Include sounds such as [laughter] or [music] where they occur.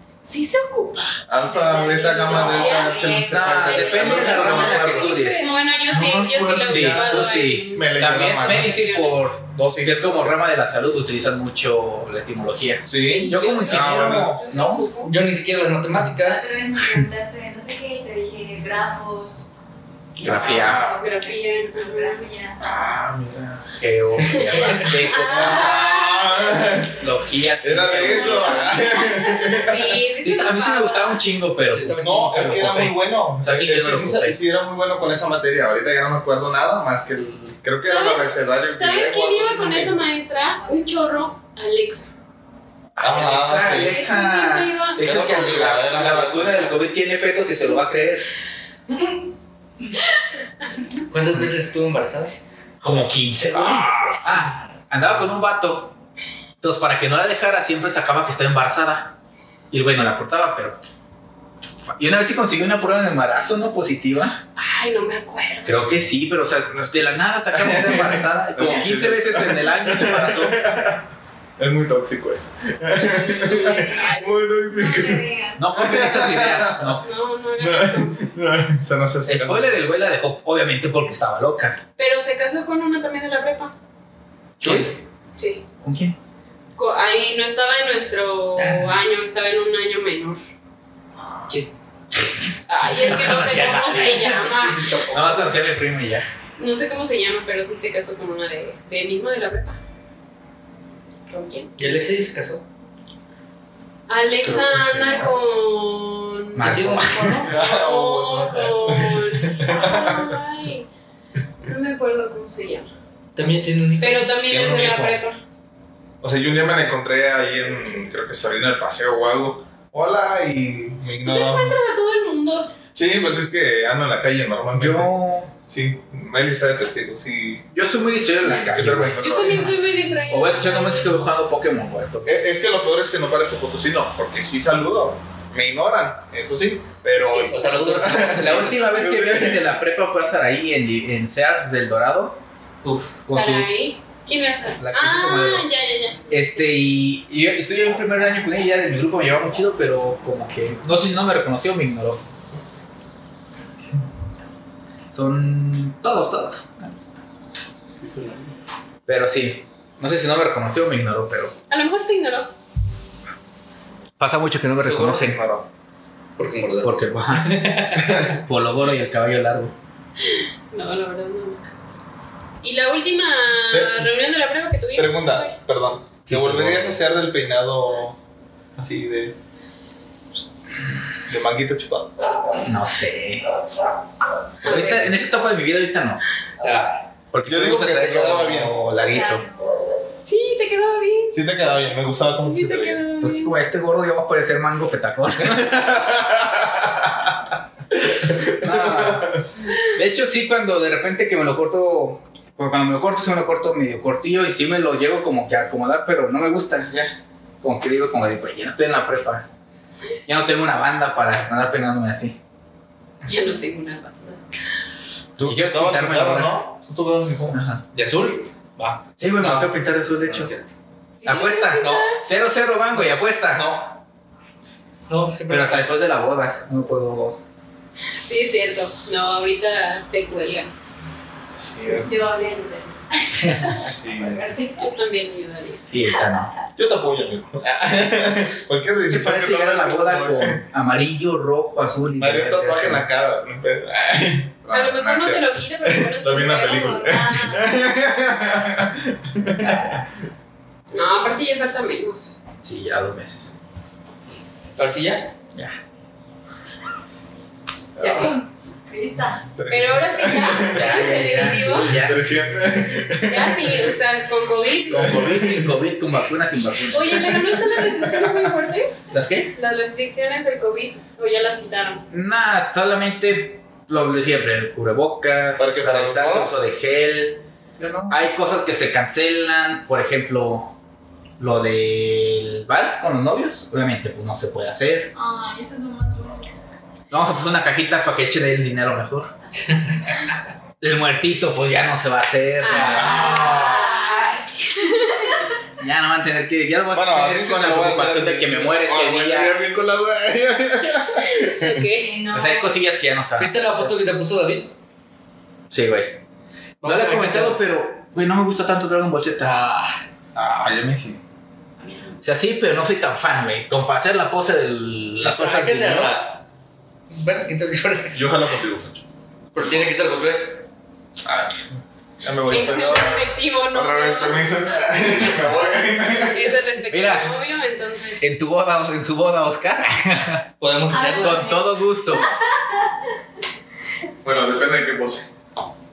Sí se ocupa. Alfa, beta, gamma, delta, No, epsilon, no, zeta, delta. depende de la No me rama en la que acuerdo. estudies. Bueno, yo sí, No, yo sí lo he sí, ocupado tú sí. en- Me leí la También mano. me dice por. Dos Que es como rama de la salud, utilizan mucho la etimología. Sí. Yo como Ah, ingeniero, Entonces, ¿no? supo. Yo ni siquiera las La matemáticas. otra vez me preguntaste de no sé qué y te dije grafos, Grafía, Ah. geografía, topografía. Ah, mira. [laughs] geografía, Ah, logía. era de eso. Sí, sí se a mí sí me ocupaba. gustaba un chingo, pero. pues, Sí, estaba [laughs] No, es que era Ocupé. muy bueno. O sea, Es sí, que yo no lo ocupé. sí, sí, era muy bueno con esa materia. Ahorita ya no me acuerdo nada más que el. Creo que era el ¿Saben- abecedario. ¿Saben griego, quién algo iba así. con esa maestra? Un chorro, Alexa. Ah, Alexa, sí. Alexa. Ese sí me Eso es Era que obligada, la, era la obligada. vacuna del COVID tiene efectos y se lo va a creer. ¿Cuántas veces estuvo embarazada? Como 15 güey. Ah, andaba con un vato. Entonces, para que no la dejara, siempre sacaba que estaba embarazada. Y el güey no la cortaba, pero. Y una vez sí consiguió una prueba de embarazo, ¿no? Positiva. Ay, no [laughs] me acuerdo. Creo que sí, pero, o sea, de la nada sacaba que era [laughs] embarazada. Como 15 veces en el año se embarazó. Es muy tóxico eso. Ay, Muy No tóxico. [laughs] me digan. No copien estas ideas, no. No, no, no. No, Eso no se hace. Spoiler, el güey la dejó, obviamente, porque estaba loca. Pero se casó con una también de la prepa. ¿Quién? Sí. ¿Con quién? Co- Ahí no estaba en nuestro Ah. año, estaba en un año menor. ¿Quién? Ay, [laughs] es que no sé cómo se llama. Nada más conocí a mi primo y ya. No sé cómo se llama, pero sí se casó con una de, de mismo de la prepa. ¿Con quién? Y Alexia ya se casó. Alexa Creo que sí, anda ¿no? con. Marco. Tiene un hijo, ¿no? [laughs] No, Oh, con. Ay, no me acuerdo cómo se llama. También tiene un hijo. Pero también Tiene es un de la hijo. prepa. O sea, yo un día me la encontré ahí en, creo que Solina del Paseo o algo. Hola, y me ignoró. A todo el mundo. Sí, pues es que ando en la calle normalmente. Yo. Sí, Meli está de testigo, sí. Yo soy muy distraído en la calle. Siempre me güey. encuentro. Yo también soy muy distraída. O voy escuchando música y voy jugando Pokémon, güey. E- Es que lo peor es que no parezco potosino, porque sí saludo. Me ignoran, eso sí, pero. pues, O sea, nosotros. La última vez que vi a alguien de la prepa fue a Saraí en, en Sears del Dorado. Uf. Con su- Saraí. ¿eh? ¿Quién era Saraí? La que hizo Ah, modelo. ya, ya, ya. este, y, y yo estuve en primer año con ella, de mi grupo me llevaba muy chido, pero como que, no sé si no me reconoció o me ignoró. Son todos, todos. Pero sí, no sé si no me reconoció o me ignoró, pero A lo mejor te ignoró. pasa mucho que no me Seguro reconocen. Porque engordaste. Porque, [laughs] polo gorro y el cabello largo. No, la verdad no. ¿Y la última Te- reunión de la prueba que tuvimos? Pregunta, perdón. Sí, ¿Te volverías seguro. a hacer del peinado así de. de manguito chupado? No sé. Ahorita, en esta etapa de mi vida, ahorita no. Ah, Porque Yo sí me digo gusta que te traerlo quedaba bien. Larguito. Sí, te quedaba bien. Ah, Sí, te quedaba bien, me gustaba cómo Sí, se te te veía. quedaba Pues bien. como este gordo ya va a parecer mango [laughs] petacón. Ah, De hecho, sí, cuando de repente que me lo corto, como cuando me lo corto, sí me lo corto medio cortillo y sí me lo llevo como que a acomodar, pero no me gusta, ya. Como que digo, como de, pues ya no estoy en la prepa. Ya no tengo una banda para andar pegándome así. Ya no tengo una banda. Y yo tocabas pintarme guitarra, ahora. ¿no? Tú tocabas guitarra. Ajá. ¿De azul? Va. Sí, güey, No. me tengo pintar azul, de No, hecho. es cierto. Sí, Apuesta, sí, no. 0-0 bango y apuesta. Ah, No. No, siempre Pero me hasta pasa. después de la boda, no puedo. Sí, es cierto. No, ahorita te cuelgan. Sí. Yo hablé de sí. Yo también ayudaría. Sí, esta no. Yo te apoyo, amigo. [laughs] Cualquier Se decisión parece que llegar a tomes, la boda tatuaje. con amarillo, rojo, azul y Madre, un verde, tatuaje así. en la cara. no pedo. [laughs] A lo mejor [laughs] no te lo quita, pero bueno, Ah, También una película. No, aparte ya falta menos. Sí, ya dos meses. Ahora sí ya. Ya. Ahí está. Pero ahora sí ya, ya, definitivo. sí, ya. 300. Ya sí, o sea, con COVID. Con COVID, sin COVID, con vacuna, sin vacuna. Oye, pero ¿no están las restricciones muy fuertes? ¿Las qué? Las restricciones del COVID, o ya las quitaron. Nada, solamente lo de siempre: el cubrebocas, ¿Para qué? ¿Para la los distancia, dos? uso de gel. Ya no. Hay cosas que se cancelan, por ejemplo, lo del vals con los novios. Obviamente, pues no se puede hacer. Ay, eso es lo más bonito. Vamos a poner una cajita para que eche de él dinero mejor. [laughs] El muertito, pues ya no se va a hacer. Ah. Ya, ya no van a tener que. Ya no vas Bueno, a a tener mí sí con me la lo vas a preocupación dar. de que me muere Ah, ese bueno, día. ya bien con la duda. Ok. Eh, no. O sea, hay cosillas que ya no saben. ¿Viste la foto que te puso David? Sí, güey. No Vamos la a he ver qué comentado, tal. pero. Güey, no me gusta tanto Dragon Ball Z. Ah, [laughs] Ah, ya me sí. O sea, sí, pero no soy tan fan, güey. Como para hacer la pose de las hasta cosas hay que que no. cerrar. Bueno, quién sabe qué fuerte. Yo ojalá contigo, Sancho. Pero tiene que estar Josué. Ah, ya me voy. Es el Solo- respectivo, ¿no? Otra vez, [laughs] permiso. [laughs] Me voy. Es el respectivo Mira. novio, entonces. En tu boda, en su boda, Oscar. Podemos Ah, hacerlo. Con todo gusto. Bueno, depende de qué pose.